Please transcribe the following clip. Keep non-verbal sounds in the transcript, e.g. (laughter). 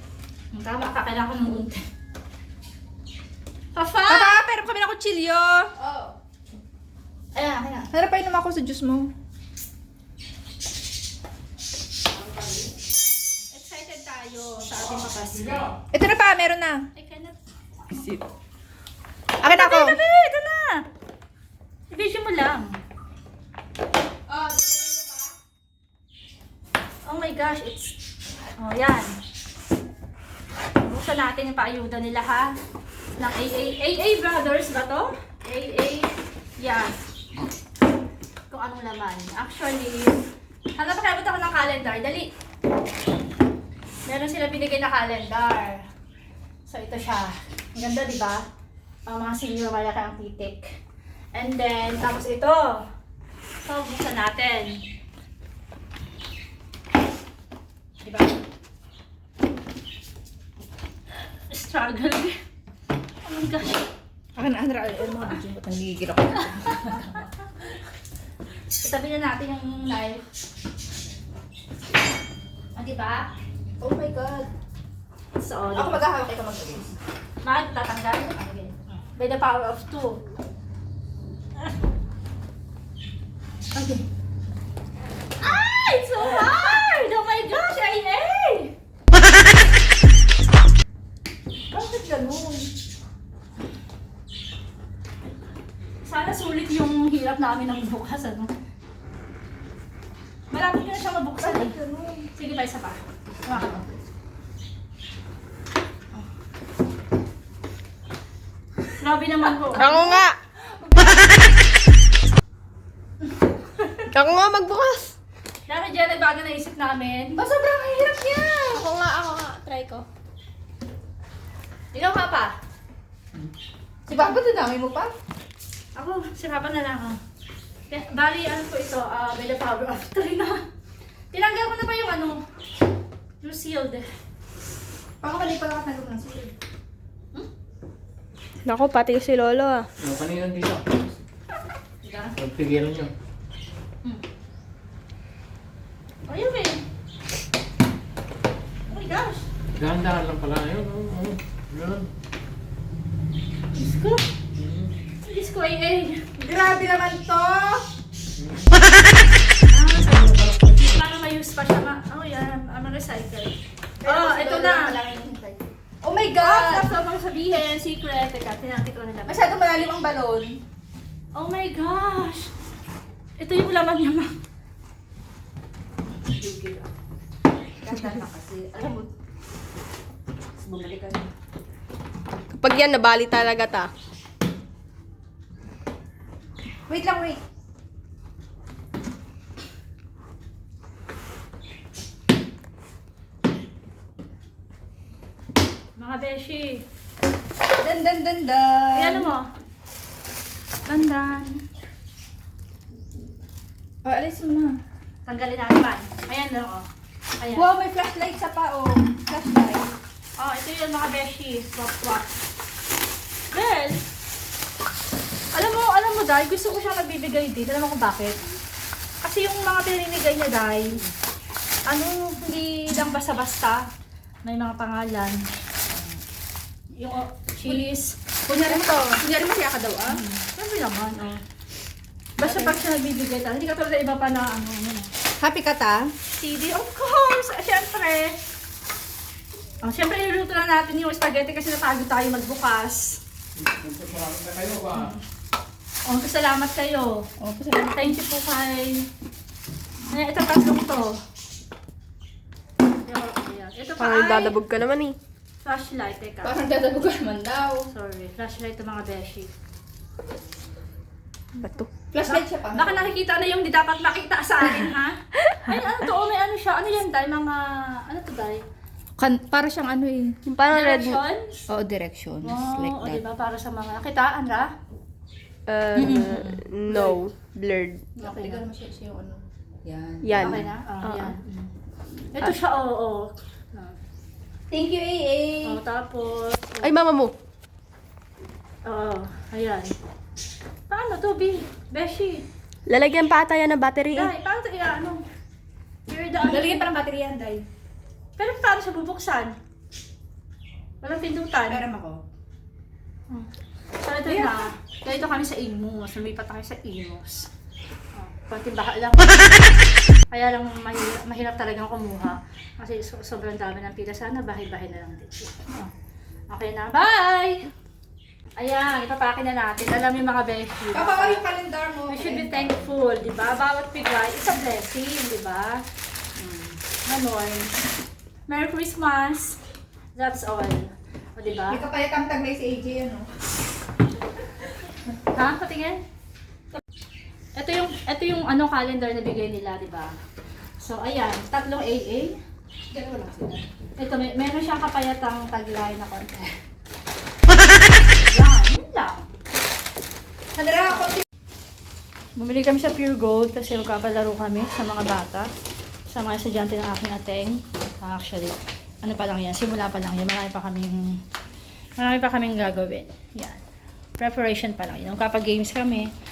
Tama, kakailangan ko ng unti. Papa! Papa, pero kami na kutsilyo. Oh. Ayan, ayan. Hanapin naman ako sa juice mo. Excited tayo sa ating papasko. Ito na pa, meron na. I cannot. Isip. Akin ako. Tabi, tabi, ito na. I-video mo lang. Oh my gosh, it's... Oh, yan. Buksan natin yung paayuda nila ha. Ng AA, AA Brothers ba to? AA, yeah. Kung anong laman. Actually, hanap pa ako ng calendar. Dali. Meron sila binigay na calendar. So, ito siya. Ang ganda, di ba? Ang mga senior malaki ang titik. And then, tapos ito. So, buksan natin. Di ba? Struggle. Oh my gosh. Akin na, Andra. Ano mga video mo? Nanggigil ako. Itabi na natin yung knife. Ah, di ba? Oh my God. So, Ako maghahawak, ikaw mag-release. Bakit tatanggal? By the power of two. Okay. Sige pa, isa pa. Hawakan mo. Grabe naman po. Ako nga! Ako nga magbukas! Dahil dyan, nagbago na isip namin. Ba, sobrang hirap niya. Ako nga, ako nga. Try ko. Ikaw ka pa. Si Papa, dinami mo pa? Ako, sirapan na lang ako. Bali, ano po ito, ah, by the power of (laughs) three na. Tinanggal ko na pa yung ano, yung sealed. Baka mali pa nakatagong ng silid. Naku, pati si Lolo ah. Ano kanina dito? Diba? Pagpigilan nyo. Hmm. Ayun eh. Oh my gosh. Dahan-dahan lang pala. Ayun, oo. oo. Ganun. Diyos ko. Diyos ko ay ay. Grabe naman to! (laughs) Para ma-use pa siya. Ma oh yan, ah, ma-recycle. Oh, ito na. Oh my God! God! Tapos ako sabihin, secret. Teka, tinakit ko na lang. Masyado malalim ang balon. Oh my gosh! Ito yung laman niya, ma. Ganda na kasi. Alam mo, bumalik ka. Kapag yan, nabali talaga ta. Wait lang, wait. Mga beshi. Dan, dan, dan, dan. Ay, ano mo? Dandan. Oh, alis mo na. Tanggalin natin pa. Ayan lang, oh. Ayan. Wow, may flashlight sa pa, oh. Flashlight. Oh, ito yung mga beshi. Swap, swap. Well, alam mo, alam mo, Dai, gusto ko siyang nagbibigay din. Alam mo kung bakit? Kasi yung mga pinimigay niya, Dai, ano, hindi lang basta-basta. May mga pangalan. Yung oh, cheese. Kunyari mo to. Kunyari mo siya ka daw, ah. Sabi naman, oh. Basta pag siya nagbibigay tayo, hindi ka tulad ng iba pa na ano, ano. Happy ka ta? CD, of course! Ah, Siyempre. Oh, siyempre, niluluto na natin yung spaghetti kasi napagod tayo magbukas. Marami na kayo ba? Oh, salamat kayo. Oh, pasalamat. Thank you po kay... Ay, ito tatlong to. Ayan. Ito pa Parang ay dadabog ka naman eh. Flashlight. Teka. Parang dadabog naman daw. Sorry. Flashlight to mga beshi. Bato. Flashlight siya pa. Baka nakikita na yung di dapat makita sa akin, ha? (laughs) Ay, ano to? Oh, may ano siya. Ano yan, Day? Mga... Ano to, Day? Kan, para siyang ano eh. Yung parang red... Directions? Oo, directions. Oh, like o that. diba? Para sa mga... Kitaan, ra? Uh, no. Blurred. Okay na. Tignan mo siya, siya yung ano. Yan. Yan. Okay na? Oh, Oo. yan. Ito siya, oo. Oh, oh. Thank you, AA. Oh, tapos... Ay, mama mo. Oo, ayan. Paano to, B? Beshi? Lalagyan pa ata yan ng battery eh. Dai, paano to ano? You're the ano? Lalagyan pa ng battery yan, Day. Pero paano siya bubuksan? Walang pindutan. Meron ako. Hmm. So, ito na. Dito kami sa Imus. Lumipat kami sa Imus. Konting baha lang. (laughs) Kaya lang mahirap, mahirap talagang kumuha. Kasi so, sobrang dami ng pila. Sana bahay-bahay na lang dito. Oh. Okay na. Bye! Ayan, ipapakin na natin. Alam yung mga beshi. Papa, yung calendar mo. We should be thankful, di ba? Bawat bigay is a blessing, di ba? Hmm. Ganon. Merry Christmas! That's all. O, di ba? May kapalit ang taglay si AJ, ano? Ha? Patingin? Ito yung, ito yung ano calendar na bigay nila, di ba? So, ayan. Tatlong AA. Dalawa lang sila. Ito, may, meron siyang kapayatang taglay na konti. Yan, yun lang. Sandra, ako Bumili kami sa Pure Gold kasi magpapalaro kami sa mga bata. Sa mga estudyante ng aking ateng. Ah, Actually, ano pa lang yan, simula pa lang yan. Marami pa kaming, marami pa kaming gagawin. Yan. Preparation pa lang yan. Kapag games kami,